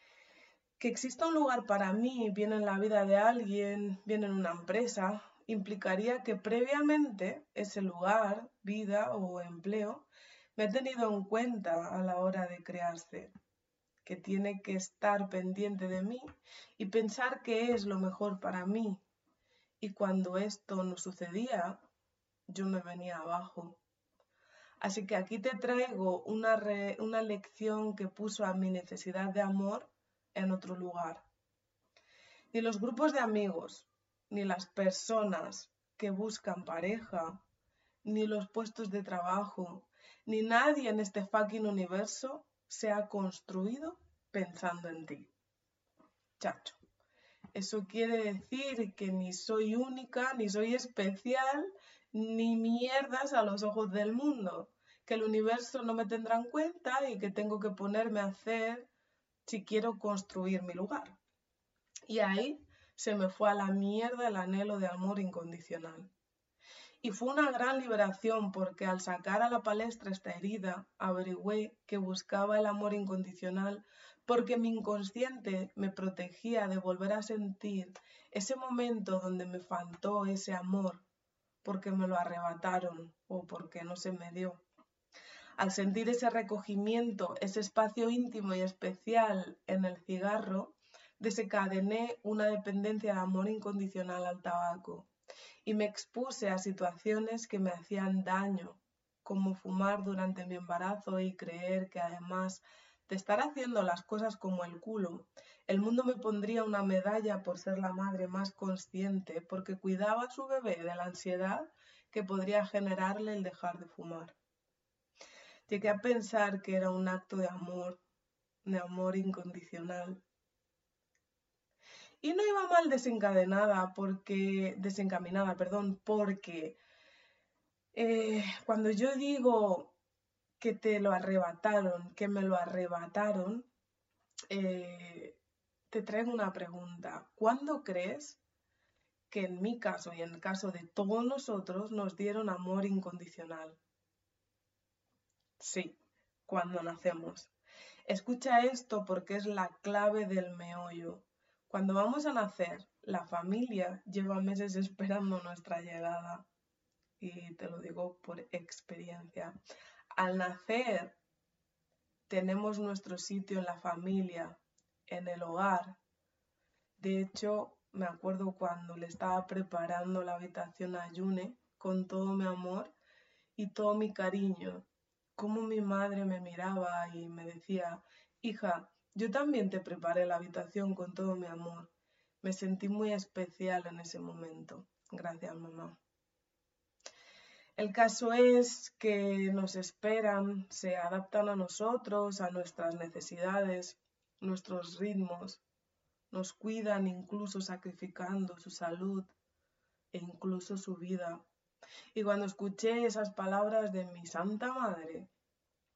Que exista un lugar para mí, bien en la vida de alguien, bien en una empresa, implicaría que previamente ese lugar, vida o empleo me ha tenido en cuenta a la hora de crearse, que tiene que estar pendiente de mí y pensar qué es lo mejor para mí. Y cuando esto no sucedía, yo me venía abajo. Así que aquí te traigo una, una lección que puso a mi necesidad de amor en otro lugar. Ni los grupos de amigos, ni las personas que buscan pareja, ni los puestos de trabajo, ni nadie en este fucking universo se ha construido pensando en ti. Chacho. Eso quiere decir que ni soy única, ni soy especial, ni mierdas a los ojos del mundo, que el universo no me tendrá en cuenta y que tengo que ponerme a hacer si quiero construir mi lugar. Y ahí se me fue a la mierda el anhelo de amor incondicional. Y fue una gran liberación porque al sacar a la palestra esta herida, averigüé que buscaba el amor incondicional porque mi inconsciente me protegía de volver a sentir ese momento donde me faltó ese amor porque me lo arrebataron o porque no se me dio. Al sentir ese recogimiento, ese espacio íntimo y especial en el cigarro, desencadené una dependencia de amor incondicional al tabaco y me expuse a situaciones que me hacían daño, como fumar durante mi embarazo y creer que además de estar haciendo las cosas como el culo, el mundo me pondría una medalla por ser la madre más consciente porque cuidaba a su bebé de la ansiedad que podría generarle el dejar de fumar. Llegué a pensar que era un acto de amor, de amor incondicional. Y no iba mal desencadenada porque, desencaminada, perdón, porque eh, cuando yo digo que te lo arrebataron, que me lo arrebataron, eh, te traigo una pregunta. ¿Cuándo crees que en mi caso y en el caso de todos nosotros nos dieron amor incondicional? Sí, cuando nacemos. Escucha esto porque es la clave del meollo. Cuando vamos a nacer, la familia lleva meses esperando nuestra llegada. Y te lo digo por experiencia. Al nacer, tenemos nuestro sitio en la familia, en el hogar. De hecho, me acuerdo cuando le estaba preparando la habitación a Yune con todo mi amor y todo mi cariño cómo mi madre me miraba y me decía, hija, yo también te preparé la habitación con todo mi amor. Me sentí muy especial en ese momento. Gracias, mamá. El caso es que nos esperan, se adaptan a nosotros, a nuestras necesidades, nuestros ritmos, nos cuidan incluso sacrificando su salud e incluso su vida y cuando escuché esas palabras de mi Santa Madre,